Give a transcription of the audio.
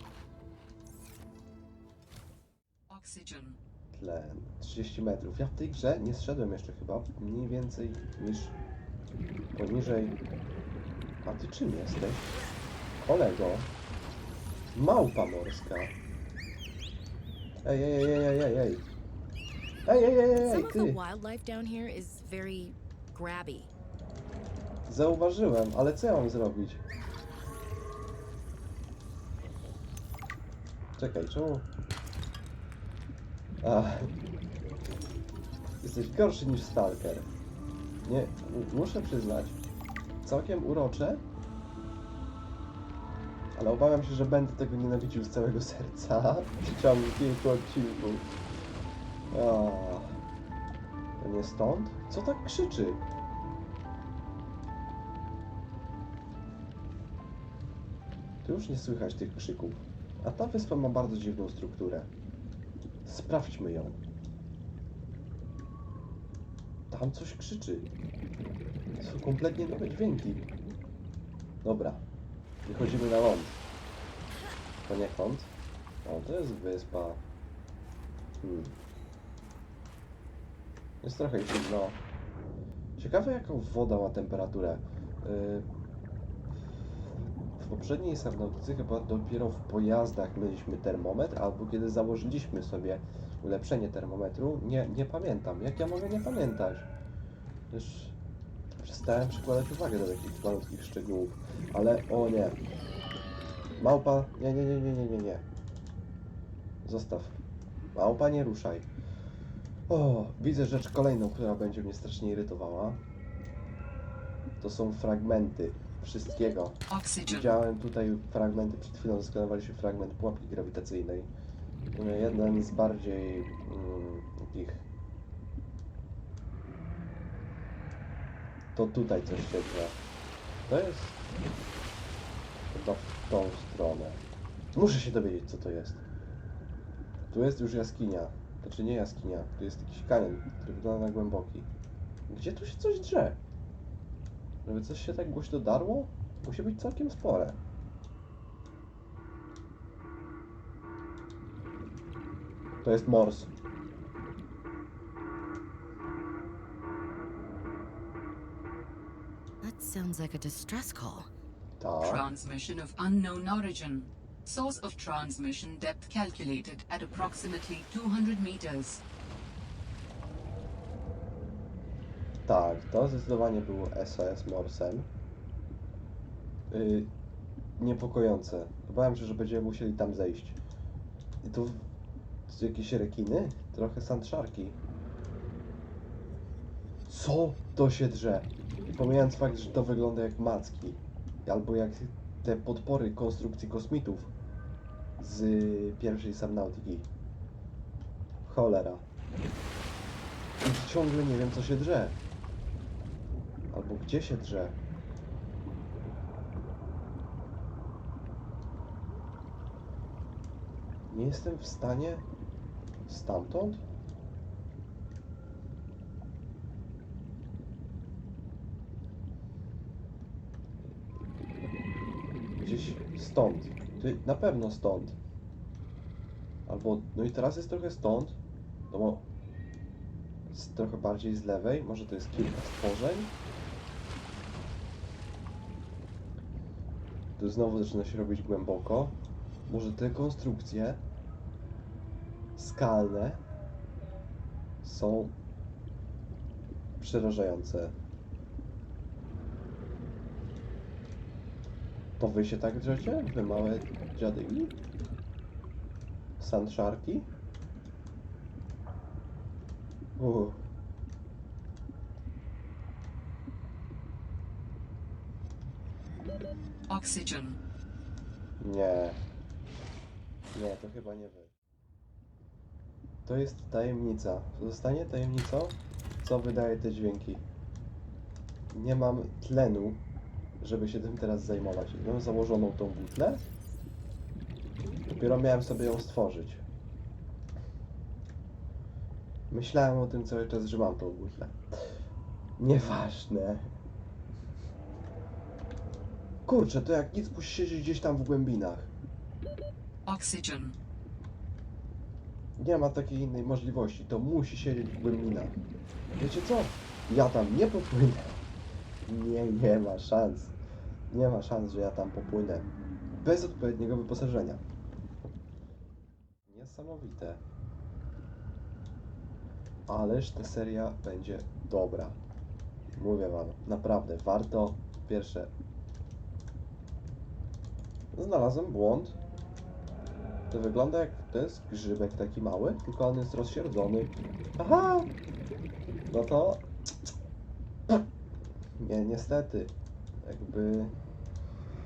Oxygen. Tlen. 30 metrów. Ja w tej grze nie zszedłem jeszcze chyba mniej więcej niż poniżej. A ty czym jesteś? Kolego. Małpa morska. Ej, ej, ej, ej, ej, ej, ej. Ej, ej, ej, ej, Some ej, of the ty. wildlife down here is very grabby. Zauważyłem, ale co ja mam zrobić? Czekaj, czemu? A. Jesteś gorszy niż Stalker. Nie, muszę przyznać. Całkiem urocze. Ale obawiam się, że będę tego nienawidził z całego serca w kilku odcinków. To nie stąd? Co tak krzyczy? Tu już nie słychać tych krzyków. A ta wyspa ma bardzo dziwną strukturę. Sprawdźmy ją. Tam coś krzyczy. Są kompletnie nowe dźwięki. Dobra. Wychodzimy na ląd. Poniekąd. O, to jest wyspa. Hmm. Jest trochę zimno. Ciekawe jaką woda ma temperaturę. Yy, w poprzedniej Subnautyce chyba dopiero w pojazdach mieliśmy termometr, albo kiedy założyliśmy sobie ulepszenie termometru. Nie, nie pamiętam. Jak ja mogę nie pamiętać? Już przestałem przykładać uwagę do takich malutkich szczegółów. Ale o nie. Małpa. Nie, nie, nie, nie, nie, nie, nie. Zostaw. Małpa, nie ruszaj. O, widzę rzecz kolejną, która będzie mnie strasznie irytowała. To są fragmenty wszystkiego. Oxygen. Widziałem tutaj fragmenty, przed chwilą skanowaliśmy fragment pułapki grawitacyjnej. E, Jeden z bardziej mm, takich... To tutaj coś się dzieje. To jest... Chyba w tą stronę. Muszę się dowiedzieć, co to jest. Tu jest już jaskinia. Znaczy nie jaskinia, tu jest jakiś kanion, który wygląda na głęboki. Gdzie tu się coś drze? Żeby coś się tak głośno darło? Musi być całkiem spore. To jest mors. That sounds like a distress call. Tak. Transmission of unknown origin. Source of transmission depth calculated at approximately 200 meters. Tak, to zdecydowanie było SOS Morsem. Y, niepokojące. Bałem się, że będziemy musieli tam zejść. I tu jakieś rekiny? Trochę sandszarki. Co to się drze? Pomijając fakt, że to wygląda jak macki. Albo jak te podpory konstrukcji kosmitów z pierwszej Subnautiki. Cholera. I ciągle nie wiem co się drze. Albo gdzie się drze. Nie jestem w stanie stamtąd? Gdzieś stąd. Ty, na pewno stąd. Albo, no i teraz jest trochę stąd. No bo trochę bardziej z lewej. Może to jest kilka stworzeń. Tu znowu zaczyna się robić głęboko. Może te konstrukcje skalne są przerażające. To wy się tak drzecie? Wy małe dziadygi? Sandszarki? Uff. Oxygen. Nie. Nie, to chyba nie wy. To jest tajemnica. Zostanie tajemnicą, co wydaje te dźwięki. Nie mam tlenu, żeby się tym teraz zajmować. Mam założoną tą butlę. Dopiero miałem sobie ją stworzyć. Myślałem o tym cały czas, że mam tą butlę. Nieważne. Kurczę, to jak nic musi siedzieć gdzieś tam w głębinach. Oxygen. Nie ma takiej innej możliwości. To musi siedzieć w głębinach. Wiecie co? Ja tam nie popłynę. Nie, nie ma szans. Nie ma szans, że ja tam popłynę. Bez odpowiedniego wyposażenia. Niesamowite. Ależ ta seria będzie dobra. Mówię wam, naprawdę warto. Pierwsze. Znalazłem błąd. To wygląda jak to jest grzybek taki mały, tylko on jest rozsierdzony. Aha! No to. Nie, niestety. Jakby.